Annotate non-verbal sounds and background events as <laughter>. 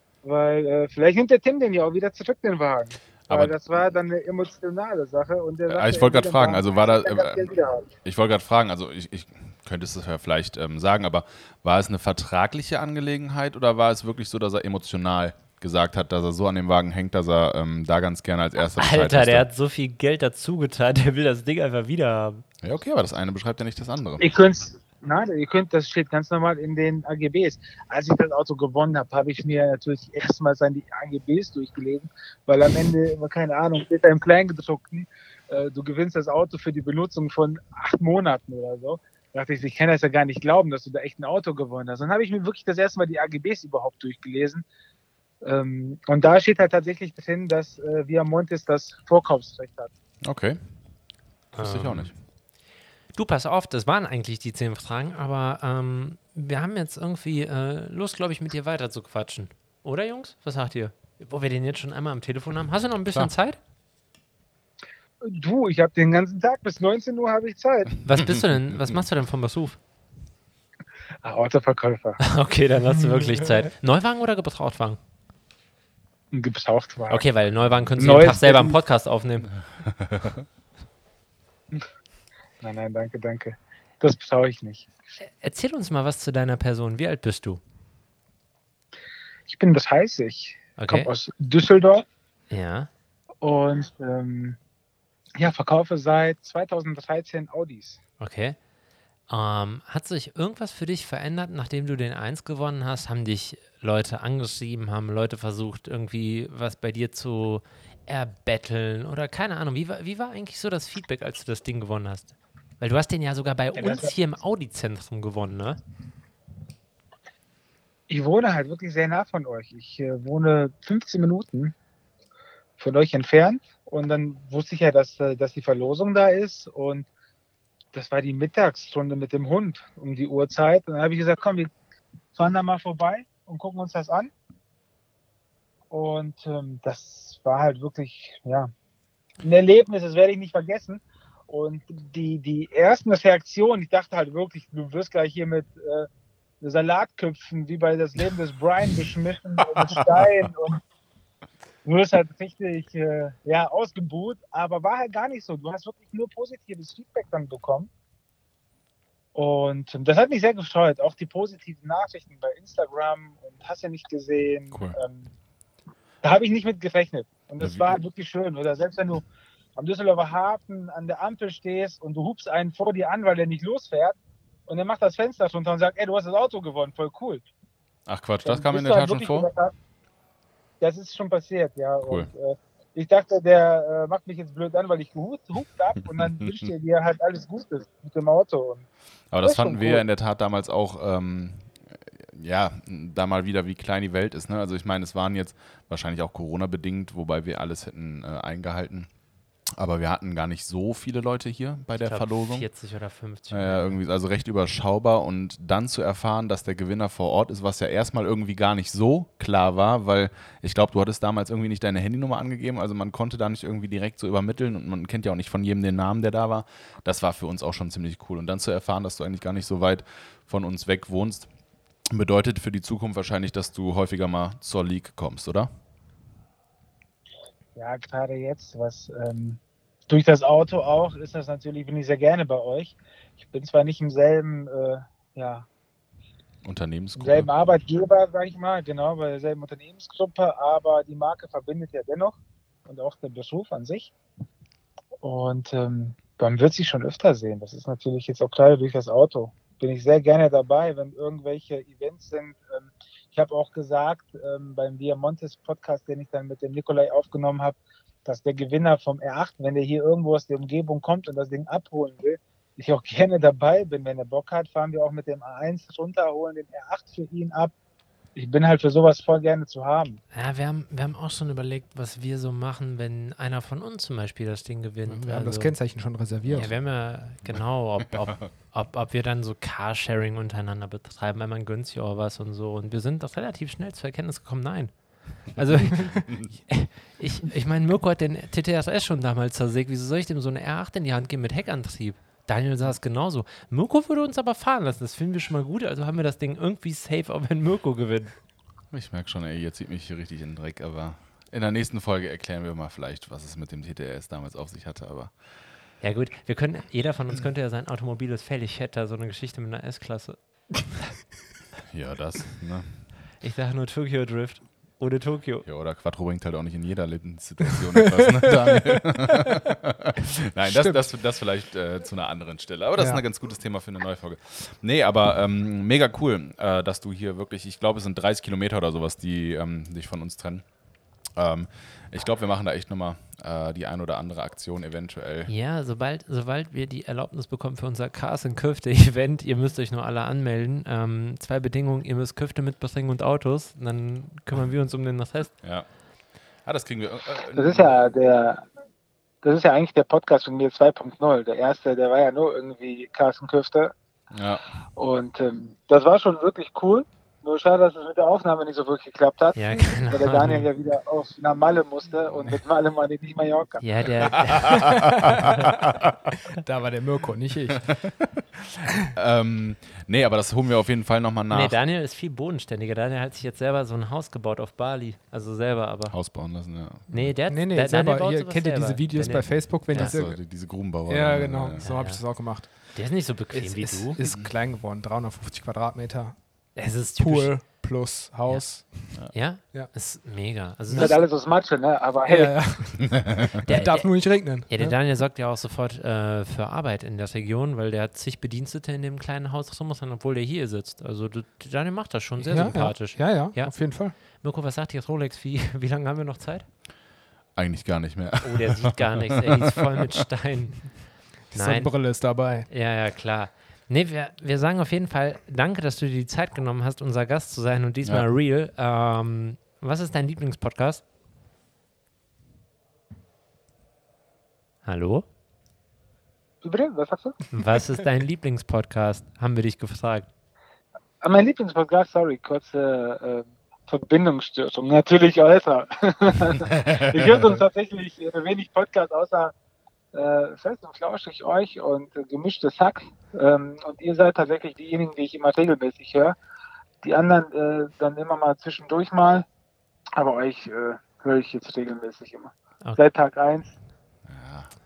Weil äh, vielleicht nimmt der Tim den ja auch wieder zurück, den Wagen. Aber- Weil das war dann eine emotionale Sache. Und Äh, der sagte, ich wollte er gerade will den fragen, Wagen, also war da- dann darf der wieder haben. Ich wollte gerade fragen, also ich, ich könnte es ja vielleicht ähm, sagen, aber war es eine vertragliche Angelegenheit oder war es wirklich so, dass er emotional gesagt hat, dass er so an dem Wagen hängt, dass er ähm, da ganz gerne als erster Bescheid Alter, wusste? der hat so viel Geld dazu getan, der will das Ding einfach wieder haben. Ja, okay, aber das eine beschreibt ja nicht das andere. Ihr könnt, nein, ihr könnt, das steht ganz normal in den AGBs. Als ich das Auto gewonnen habe, habe ich mir natürlich erstmal seine AGBs durchgelesen, weil am Ende, keine Ahnung, steht da im Kleingedruckten, äh, du gewinnst das Auto für die Benutzung von acht Monaten oder so. Da dachte ich, ich kann das ja gar nicht glauben, dass du da echt ein Auto gewonnen hast. Dann habe ich mir wirklich das erste Mal die AGBs überhaupt durchgelesen. Ähm, und da steht halt tatsächlich drin, dass äh, Via Montes das Vorkaufsrecht hat. Okay. Wusste Ähm, ich auch nicht. Ähm, Du, pass auf, das waren eigentlich die zehn Fragen, aber ähm, wir haben jetzt irgendwie äh, Lust, glaube ich, mit dir weiter zu quatschen. Oder, Jungs? Was sagt ihr? Wo wir den jetzt schon einmal am Telefon haben. Hast du noch ein bisschen Klar. Zeit? Du, ich habe den ganzen Tag, bis 19 Uhr habe ich Zeit. Was bist du denn, <laughs> was machst du denn vom Beruf? Ah, Autoverkäufer. <laughs> Okay, dann hast du wirklich Zeit. Neuwagen oder Gebrauchtwagen? gebraucht war. Okay, weil Neuwagen könntest du Neues jeden Tag selber Ding. einen Podcast aufnehmen. Nein, nein, danke, danke. Das brauche ich nicht. Erzähl uns mal was zu deiner Person. Wie alt bist du? Ich bin das heiße ich. Okay. Komme aus Düsseldorf Ja. und ähm, ja, verkaufe seit 2013 Audis. Okay. Ähm, hat sich irgendwas für dich verändert, nachdem du den 1 gewonnen hast? Haben dich Leute angeschrieben, haben Leute versucht, irgendwie was bei dir zu erbetteln oder keine Ahnung. Wie war, wie war eigentlich so das Feedback, als du das Ding gewonnen hast? Weil du hast den ja sogar bei Ja, das uns hier im Audi-Zentrum gewonnen, ne? Ich wohne halt wirklich sehr nah von euch. Ich äh, wohne 15 Minuten von euch entfernt und dann wusste ich ja, dass, äh, dass die Verlosung da ist und das war die Mittagsstunde mit dem Hund um die Uhrzeit. Und dann habe ich gesagt, komm, wir fahren da mal vorbei und gucken uns das an. Und ähm, das war halt wirklich, ja, ein Erlebnis, das werde ich nicht vergessen. Und die, die ersten Reaktionen, ich dachte halt wirklich, du wirst gleich hier mit äh, Salatköpfen, wie bei das Leben des Brian, beschmissen und mit Stein und du wirst halt richtig äh, ja, ausgebuht, aber war halt gar nicht so. Du hast wirklich nur positives Feedback dann bekommen. Und ähm, das hat mich sehr gefreut. Auch die positiven Nachrichten bei Instagram und hast ja nicht gesehen. Cool. Ähm, da habe ich nicht mit gerechnet. Und Ja, das wie- war wirklich schön. Oder selbst wenn du am Düsseldorfer Hafen an der Ampel stehst und du hubst einen vor dir an, weil der nicht losfährt. Und dann macht das Fenster runter und sagt, ey, du hast das Auto gewonnen, voll cool. Ach Quatsch, Dann das kam in bist der du Tat halt schon vor. wirklich überrascht. Das ist schon passiert, ja. Cool. Und, äh, ich dachte, der äh, macht mich jetzt blöd an, weil ich gehupt hupt hab <laughs> und dann wünscht er dir halt alles Gutes mit dem Auto. Und Aber das Das ist schon fanden wir cool. ja in der Tat damals auch, ähm, ja, da mal wieder, wie klein die Welt ist. Ne? Also ich meine, es waren jetzt wahrscheinlich auch Corona-bedingt, wobei wir alles hätten äh, eingehalten. Aber wir hatten gar nicht so viele Leute hier bei der Ich glaub, Verlosung. 40 oder 50. Ja, irgendwie, also recht überschaubar und dann zu erfahren, dass der Gewinner vor Ort ist, was ja erstmal irgendwie gar nicht so klar war, weil ich glaube, du hattest damals irgendwie nicht deine Handynummer angegeben, also man konnte da nicht irgendwie direkt so übermitteln und man kennt ja auch nicht von jedem den Namen, der da war. Das war für uns auch schon ziemlich cool. Und dann zu erfahren, dass du eigentlich gar nicht so weit von uns weg wohnst, bedeutet für die Zukunft wahrscheinlich, dass du häufiger mal zur League kommst, oder? ja, gerade jetzt, was ähm, durch das Auto auch, ist das natürlich, bin ich sehr gerne bei euch. Ich bin zwar nicht im selben, äh, ja, im Unternehmensgruppe. selben Arbeitgeber, sag ich mal, genau, bei derselben Unternehmensgruppe, aber die Marke verbindet ja dennoch und auch der Beruf an sich. Und ähm, man wird sich schon öfter sehen. Das ist natürlich jetzt auch gerade durch das Auto. Bin ich sehr gerne dabei, wenn irgendwelche Events sind. Ähm, ich habe auch gesagt, ähm, beim Diamontes Podcast, den ich dann mit dem Nikolai aufgenommen habe, dass der Gewinner vom R8, wenn der hier irgendwo aus der Umgebung kommt und das Ding abholen will, ich auch <laughs> gerne dabei bin. Wenn er Bock hat, fahren wir auch mit dem A1 runter, holen den R8 für ihn ab. Ich bin halt für sowas voll gerne zu haben. Ja, wir haben, wir haben auch schon überlegt, was wir so machen, wenn einer von uns zum Beispiel das Ding gewinnt. Wir haben das Also- Kennzeichen schon reserviert. Ja, wir haben ja, genau, ob, <laughs> ob, ob, ob wir dann so Carsharing untereinander betreiben, weil man gönnt sich auch was und so. Und wir sind doch relativ schnell zur Erkenntnis gekommen, nein. <laughs> Also, ich, ich meine, Mirko hat den TTRS schon damals zersägt. Wieso soll ich dem so eine R8 in die Hand geben mit Heckantrieb? Daniel saß genauso. Mirko würde uns aber fahren lassen. Das finden wir schon mal gut. Also haben wir das Ding irgendwie safe, auch wenn Mirko gewinnt. Ich merke schon, ey, jetzt zieht mich hier richtig in den Dreck, aber in der nächsten Folge erklären wir mal vielleicht, was es mit dem TTRS damals auf sich hatte, aber Ja, gut. Wir können, jeder von <clears throat> uns könnte ja sein Automobil ist fällig. Ich hätte da so eine Geschichte mit einer S-Klasse. ja, das, ne? Ich sage nur Tokyo Drift. Ohne Tokio. Ja, oder Quattro bringt halt auch nicht in jeder Lebenssituation etwas, <laughs> ne, Daniel? Nein, das, das, das vielleicht äh, zu einer anderen Stelle. Aber das Ja. ist ein ganz gutes Thema für eine neue Folge. Nee, aber ähm, mega cool, äh, dass du hier wirklich, ich glaube, es sind 30 Kilometer oder sowas, die ähm, dich von uns trennen. Ähm, ich glaube, wir machen da echt nochmal äh, die ein oder andere Aktion eventuell. Ja, sobald, sobald wir die Erlaubnis bekommen für unser Cars in Köfte <laughs> Event, ihr müsst euch nur alle anmelden. Ähm, zwei Bedingungen, ihr müsst Köfte mitbringen und Autos, Und dann kümmern wir uns um den Rest. Ja. Ah, das kriegen wir. Äh, Das ist ja der, das ist ja eigentlich der Podcast von mir 2.0. Der erste, der war ja nur irgendwie Carsten Köfter. Ja, Und ähm, das war schon wirklich cool. Nur schade, dass es mit der Aufnahme nicht so wirklich geklappt hat. Ja, genau. keine weil der Daniel Ahnung. ja wieder auf nach Malle musste und mit Malle meine ich nicht Mallorca. Ja, <laughs> der, der Da war der Mirko, nicht ich. ähm, nee, aber das holen wir auf jeden Fall nochmal nach. nee, Daniel ist viel bodenständiger. Daniel hat sich jetzt selber so ein Haus gebaut auf Bali. Also selber, aber. Haus bauen lassen, ja. Nee, der <laughs> Nee, nee, der, Daniel selber. baut Ihr sowas kennt ihr selber. diese Videos Daniel- bei Facebook, wenn Ja. ja. Ach so, diese. äh, die- diese Grubenbauer. Ja, genau. Ja. So habe ja. ich das auch gemacht. Der ist nicht so bequem Ist, wie ist, du. ist klein geworden, 350 Quadratmeter. es ist typisch. Pool plus Haus. Ja? Ja. Ist mega. Also Das ist das, halt alles aus Matsche, ne? Aber Ja, hey, ja. der, <laughs> Darf nur nicht regnen. Ja, der ne? Daniel sorgt ja auch sofort äh, für Arbeit in der Region, weil der hat zig Bedienstete in dem kleinen Haus Rummersland, obwohl der hier sitzt. Also d- d- Daniel macht das schon sehr ja, sympathisch. Ja. Ja, ja, Ja. auf jeden Fall. Mirko, was sagt jetzt Rolex? Wie, <laughs> wie lange haben wir noch Zeit? Eigentlich gar nicht mehr. Oh, der sieht gar nichts. Ey, die ist voll mit Stein. Die Nein. Sonnenbrille ist dabei. <laughs> Ja, ja, klar. Nee, wir, wir sagen auf jeden Fall danke, dass du dir die Zeit genommen hast, unser Gast zu sein und diesmal Ja. real. Ähm, was ist dein Lieblingspodcast? Hallo? übrigens, was sagst du? Was ist dein Lieblingspodcast? Haben wir dich gefragt. Ah, Mein Lieblingspodcast, sorry, kurze äh, <laughs> Verbindungsstörung. Natürlich äußer. ich höre sonst tatsächlich äh, wenig Podcast, außer äh, fest und flauschig euch und äh, gemischtes Hack. Ähm, und ihr seid tatsächlich diejenigen, die ich immer regelmäßig höre. Die anderen äh, dann immer mal zwischendurch mal. Aber euch äh, höre ich jetzt regelmäßig immer. Okay. Seit Tag 1.